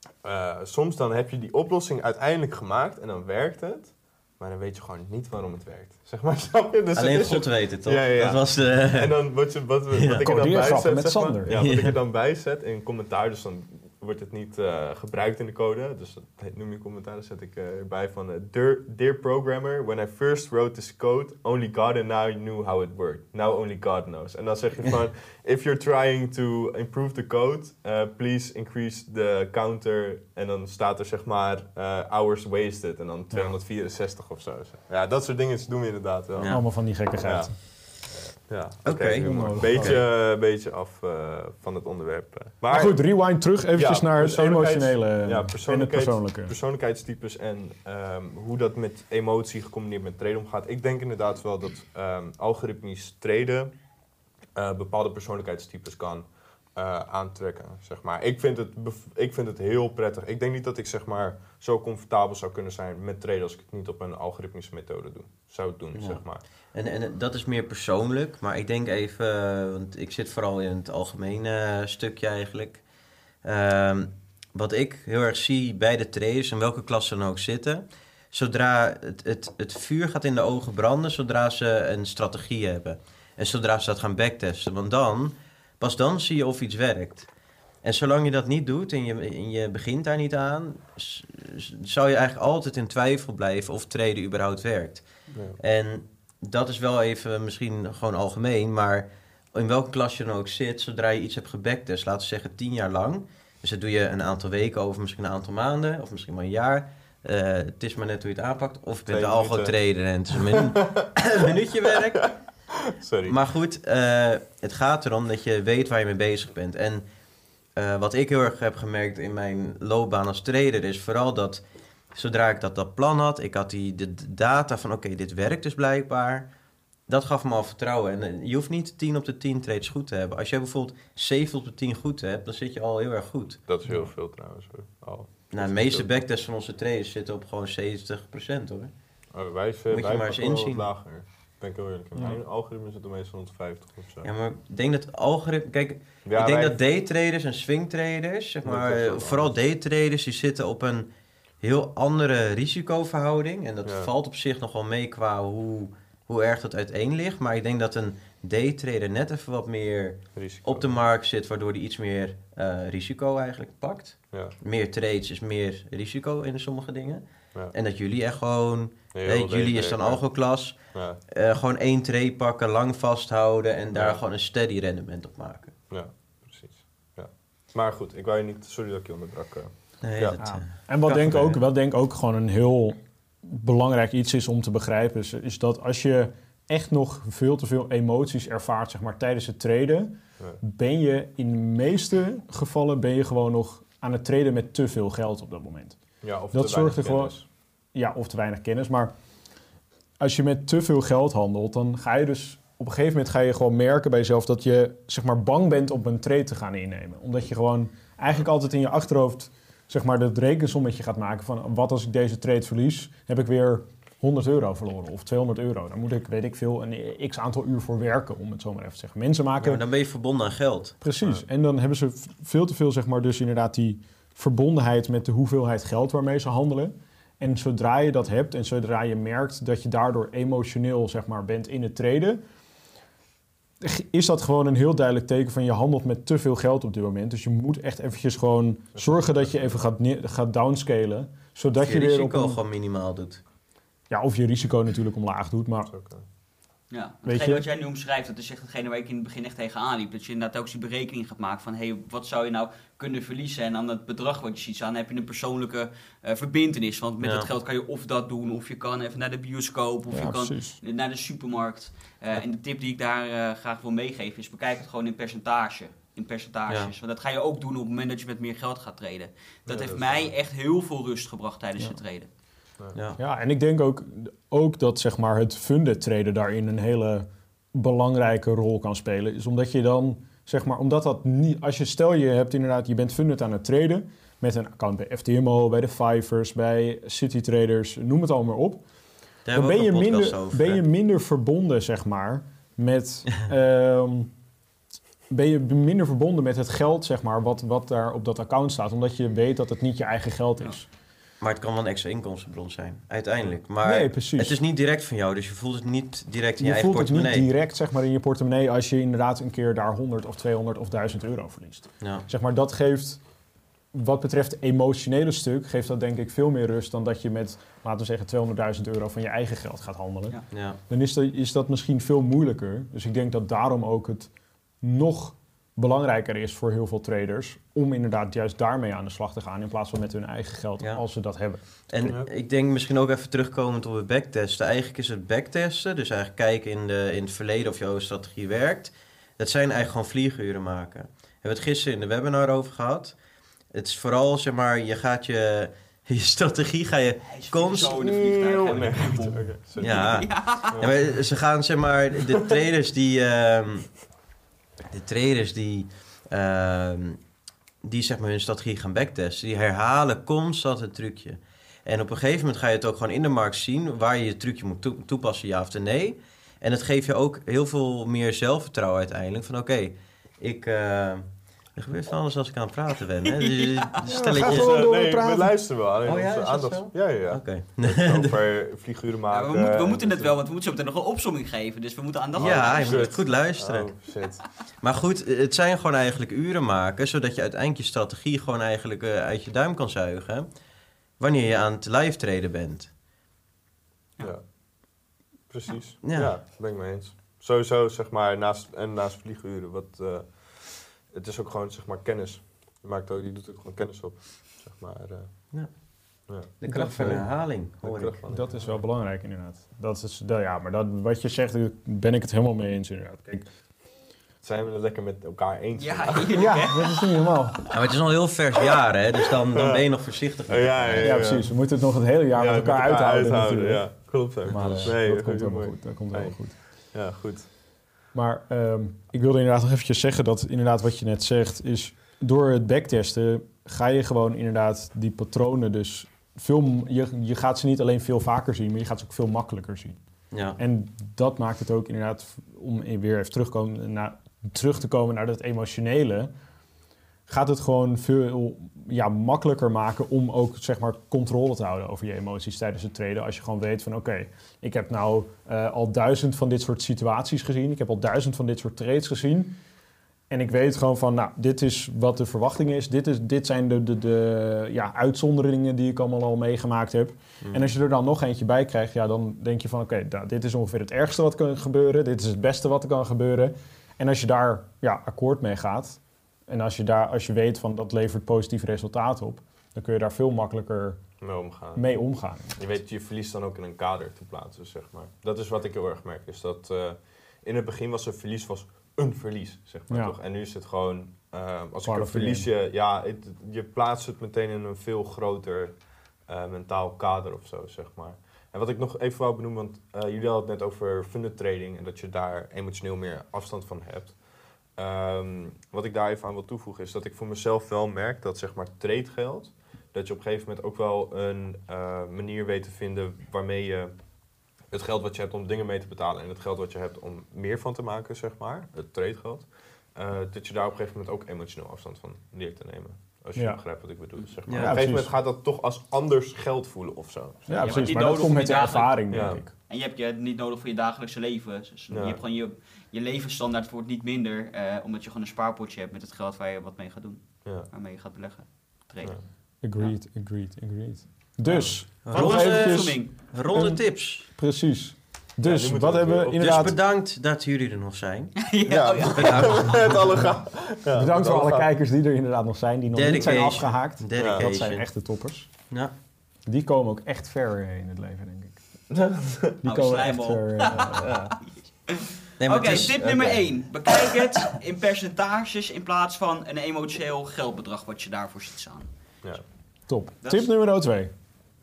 eh, soms dan heb je die oplossing uiteindelijk gemaakt en dan werkt het. Maar dan weet je gewoon niet waarom het werkt. Zeg maar, snap je? Dus het Alleen is God een- weet het, toch? Ja, ja, ja. Dat was de... en dan wat, je, wat, ik er dan bij zet, met zeg maar, Sander. ja, wat ik er dan bij zet in commentaar, dus dan wordt het niet eh, gebruikt in de code. Dus dat noem je commentaar, zet ik eh, erbij van... eh, dear, dear programmer, when I first wrote this code, only God and now knew how it worked. Now only God knows. En dan zeg je van, if you're trying to improve the code, eh, please increase the counter. En dan staat er zeg maar eh, hours wasted en dan 264 of zo. Ja, dat soort dingen doen we inderdaad wel. Ja. Allemaal van die gekkigheid. Ja, Oké. Een beetje, beetje af eh, van het onderwerp. eh. Maar, goed, rewind terug eventjes Ja, naar het emotionele ja, en het persoonlijke. persoonlijkheidstypes en ehm, hoe dat met emotie gecombineerd met treden omgaat. Ik denk inderdaad wel dat ehm, algoritmisch treden eh, bepaalde persoonlijkheidstypes kan eh, aantrekken. Zeg maar. ik, vind het ik vind het heel prettig. Ik denk niet dat ik zeg maar, zo comfortabel zou kunnen zijn met treden als ik het niet op een algoritmische methode doe. zou doen. Ja. Zeg maar. En, en dat is meer persoonlijk, maar ik denk even, want ik zit vooral in het algemene eh, stukje eigenlijk. Ehm, wat ik heel erg zie bij de traders, in welke klas ze dan ook zitten, zodra het, het, het vuur gaat in de ogen branden, zodra ze een strategie hebben. En zodra ze dat gaan backtesten, want dan, pas dan zie je of iets werkt. En zolang je dat niet doet en je, en je begint daar niet aan, zou je eigenlijk altijd in twijfel blijven of traden überhaupt werkt. Ja. En dat is wel even misschien gewoon algemeen, maar in welke klas je dan ook zit, zodra je iets hebt gebacktest, laten we zeggen tien jaar lang. Dus dat doe je een aantal weken over misschien een aantal maanden, of misschien wel een jaar. Eh, het is maar net hoe je het aanpakt. Of je bent de algo trader en het is een, minu- een minuutje werk. Sorry. Maar goed, eh, het gaat erom dat je weet waar je mee bezig bent. En eh, wat ik heel erg heb gemerkt in mijn loopbaan als trader is vooral dat zodra ik dat, dat plan had, ik had die de data van oké, dit werkt dus blijkbaar. Dat gaf me al vertrouwen. En eh, je hoeft niet 10 op de 10 trades goed te hebben. Als jij bijvoorbeeld 7 op de 10 goed hebt, dan zit je al heel erg goed. Dat is heel veel trouwens. hoor. Nou, de meeste backtests van onze traders zitten op gewoon 70% hoor. Oh, wij, je wij maar eens inzien. lager. Ben ik heel eerlijk. in. Ja. Mijn algoritme zit er meestal 150 of zo. Ja, maar ik denk dat algoritme... Kijk, Ja, ik denk wij- dat daytraders en swingtraders, zeg maar, eh, vooral daytraders, die zitten op een heel andere risicoverhouding. En dat Ja. valt op zich nog wel mee qua hoe, hoe erg dat uiteen ligt. Maar ik denk dat een daytrader net even wat meer risico. op de markt zit, waardoor die iets meer eh, risico eigenlijk pakt. Ja, Meer trades is meer risico in sommige dingen. En dat jullie echt gewoon, jullie is dan algo-klas, Ja, eh, gewoon één trade pakken, lang vasthouden en daar Ja. gewoon een steady rendement op maken. ja, precies. Ja. Maar goed, ik wou je niet... Sorry dat ik je onderbrak. eh. Nee, Ja. dat, Ja. eh, En wat denk, ook, wat denk ook gewoon een heel belangrijk iets is om te begrijpen, is, is dat als je echt nog veel te veel emoties ervaart zeg maar, tijdens het traden, Ja. ben je in de meeste gevallen ben je gewoon nog aan het traden met te veel geld op dat moment. Ja, of Dat te zorgt er gewoon- kennis. Ja, of te weinig kennis. Maar als je met te veel geld handelt, dan ga je dus op een gegeven moment ga je gewoon merken bij jezelf dat je zeg maar bang bent om een trade te gaan innemen. Omdat je gewoon eigenlijk altijd in je achterhoofd zeg maar dat rekensommetje gaat maken van wat als ik deze trade verlies, heb ik weer 100 euro verloren of 200 euro. Dan moet ik, weet ik veel, een x aantal uur voor werken, om het zo maar even te zeggen. Mensen Ja, maken maar dan ben je verbonden aan geld. Precies. En dan hebben ze veel te veel, zeg maar, dus inderdaad die verbondenheid met de hoeveelheid geld waarmee ze handelen. En zodra je dat hebt en zodra je merkt dat je daardoor emotioneel, zeg maar, bent in het treden, is dat gewoon een heel duidelijk teken van je handelt met te veel geld op dit moment. Dus je moet echt eventjes gewoon zorgen dat je even gaat, gaat downscalen, zodat je je, weer op risico een, gewoon minimaal doet. ja, of je risico natuurlijk omlaag doet, maar Ja, wat jij nu omschrijft, dat is echt hetgene waar ik in het begin echt tegenaan liep. Dat je inderdaad ook die berekening gaat maken van, hé, hey, wat zou je nou kunnen verliezen? En aan het bedrag wat je ziet staan, heb je een persoonlijke eh verbindenis. Want met Ja. dat geld kan je of dat doen, of je kan even naar de bioscoop, of ja, je kan precies. naar de supermarkt. Eh, En de tip die ik daar eh, graag wil meegeven is, bekijk het gewoon in percentage. In percentages. Want dat ga je ook doen op het moment dat je met meer geld gaat treden. Dat heeft dat mij echt heel veel rust gebracht tijdens het treden. Ja. Ja, en ik denk ook, ook dat zeg maar, het funded traden daarin een hele belangrijke rol kan spelen. Is omdat je dan, zeg maar, omdat dat niet, als je stel je hebt inderdaad, je bent funded aan het traden met een account bij FTMO, bij de Fivers, bij City Traders, noem het allemaal op. Daar Dan ben je, minder, over. ben je minder verbonden, zeg maar, met. ehm, ben je minder verbonden met het geld, zeg maar, wat, wat daar op dat account staat. Omdat je weet dat het niet je eigen geld is. Maar het kan wel een extra inkomstenbron zijn, uiteindelijk. Maar nee, precies. het is niet direct van jou, dus je voelt het niet direct in je, je eigen voelt het niet portemonnee. direct zeg maar, in je portemonnee als je inderdaad een keer daar 100 of 200 of 1000 euro verliest. Ja. Zeg maar, dat geeft wat betreft het emotionele stuk geeft dat denk ik veel meer rust dan dat je met, laten we zeggen, 200.000 euro van je eigen geld gaat handelen. Ja. Ja. Dan is dat, is dat misschien veel moeilijker. Dus ik denk dat daarom ook het nog belangrijker is voor heel veel traders om inderdaad juist daarmee aan de slag te gaan in plaats van met hun eigen geld Ja. als ze dat hebben. En Ja. ik denk misschien ook even terugkomend op het backtesten. Eigenlijk is het backtesten, dus eigenlijk kijken in, de, in het verleden of jouw strategie werkt. Dat zijn eigenlijk gewoon vlieguren maken. We hebben het gisteren in de webinar over gehad. Het is vooral, zeg maar, je gaat je, je strategie ga je... Hè, Nee. Ja, Ja, maar ze gaan, zeg maar, de traders die... ehm, de traders die... ehm, die zeg maar hun strategie gaan backtesten, die herhalen constant het trucje. En op een gegeven moment ga je het ook gewoon in de markt zien waar je je trucje moet toe- toepassen, ja of nee. En dat geeft je ook heel veel meer zelfvertrouwen uiteindelijk. Van oké, ik. eh, er gebeurt van alles als ik aan het praten ben. Hè? Dus, ga stelletje. gewoon Eh, door nee, we luisteren wel. Alleen Oh ja, dat aandacht-? Ja, ja, ja. Oké. Over figuren Ja, maken. we, moeten, we en- moeten het wel, want we moeten zo meteen nog een opzomming geven. Dus we moeten aandacht Ja, je moet goed luisteren. Oh, shit. Maar goed, het zijn gewoon eigenlijk uren maken, zodat je uiteindelijk je strategie gewoon eigenlijk eh, uit je duim kan zuigen. Wanneer je aan het live traden bent. Ja. Precies. Ja. Ja. ben ik mee eens. Sowieso, zeg maar, naast, en naast vlieguren, wat, eh, het is ook gewoon, zeg maar, kennis. Je, maakt ook, je doet ook gewoon kennis op, zeg maar. eh. Ja. Ja. De kracht van Dat, eh, herhaling, hoor ik. Dat is wel belangrijk inderdaad. Dat is, dat, ja, maar dat, wat je zegt, daar ben ik het helemaal mee eens inderdaad. Kijk, Zijn we het lekker met elkaar eens? Ja, hè? ja, dat is niet normaal. Ja, maar het is nog een heel vers jaar, hè? Dus dan, dan ben je nog voorzichtig. Ja, ja, precies. We moeten het nog het hele jaar Ja, met elkaar uithouden, natuurlijk. Ja, klopt. hè. Maar eh, nee, dat goed, komt helemaal goed. Dat komt helemaal goed. Ja, goed. Maar ehm, ik wilde inderdaad nog eventjes zeggen dat inderdaad wat je net zegt is... door het backtesten ga je gewoon inderdaad die patronen dus veel... Je, je gaat ze niet alleen veel vaker zien, maar je gaat ze ook veel makkelijker zien. Ja. En dat maakt het ook inderdaad, om weer even terugkomen naar, terug te komen naar dat emotionele... gaat het gewoon veel ja, makkelijker maken om ook zeg maar, controle te houden over je emoties tijdens het traden. Als je gewoon weet van oké, ik heb nou eh, al duizend van dit soort situaties gezien. Ik heb al duizend van dit soort trades gezien. En ik weet gewoon van, nou, dit is wat de verwachting is. Dit, is, dit zijn de, de, de ja, uitzonderingen die ik allemaal al meegemaakt heb. Mm. En als je er dan nog eentje bij krijgt, ja, dan denk je van... oké, nou, dit is ongeveer het ergste wat kan gebeuren. Dit is het beste wat er kan gebeuren. En als je daar ja, akkoord mee gaat... en als je, daar, als je weet van dat levert positief resultaat op... dan kun je daar veel makkelijker Mee omgaan. mee omgaan. Je weet, je verliest dan ook in een kader te plaatsen, zeg maar. Dat is wat ik heel erg merk. Is dat eh, in het begin was een verlies was een verlies, zeg maar Ja. toch? En nu is het gewoon, eh, als ik een verlies je, ja, het- je plaatst het meteen in een veel groter eh, mentaal kader of zo, zeg maar. En wat ik nog even wou benoemen, want jullie hadden het net over funded trading en dat je daar emotioneel meer afstand van hebt. Ehm, wat ik daar even aan wil toevoegen is dat ik voor mezelf wel merk dat zeg maar tradegeld, dat je op een gegeven moment ook wel een eh, manier weet te vinden waarmee je het geld wat je hebt om dingen mee te betalen en het geld wat je hebt om meer van te maken, zeg maar, het tradegeld, eh, dat je daar op een gegeven moment ook emotioneel afstand van leert te nemen. Als je Ja. begrijpt wat ik bedoel. Zeg maar. Ja, op een gegeven moment gaat dat toch als anders geld voelen of zo. Ja, maar precies. niet Maar dat komt om met de ervaring, denk Ja. ik. En je hebt je niet nodig voor je dagelijkse leven. Dus Ja. Je hebt gewoon je, je levensstandaard wordt niet minder, eh, omdat je gewoon een spaarpotje hebt met het geld waar je wat mee gaat doen. Ja. Waarmee je gaat beleggen. Traden. Ja. Agreed, agreed, agreed. Dus, Ja. Nog eventjes? Ronde Een- tips. precies. Dus, wat we hebben we op- Dus inderdaad... bedankt dat jullie er nog zijn. ja, oh ja. Bedankt. Met alle Bedankt voor alle kijkers die er inderdaad nog zijn, die nog niet zijn afgehaakt. Dedication. Dat zijn echte toppers. Ja. Die komen ook echt ver in het leven, denk ik. Die Oh, komen echt ver. eh, Nee, Oké, dus- tip nummer 1. Bekijk het in percentages in plaats van een emotioneel geldbedrag wat je daarvoor ziet staan. Ja. Top. Tip nummer 2.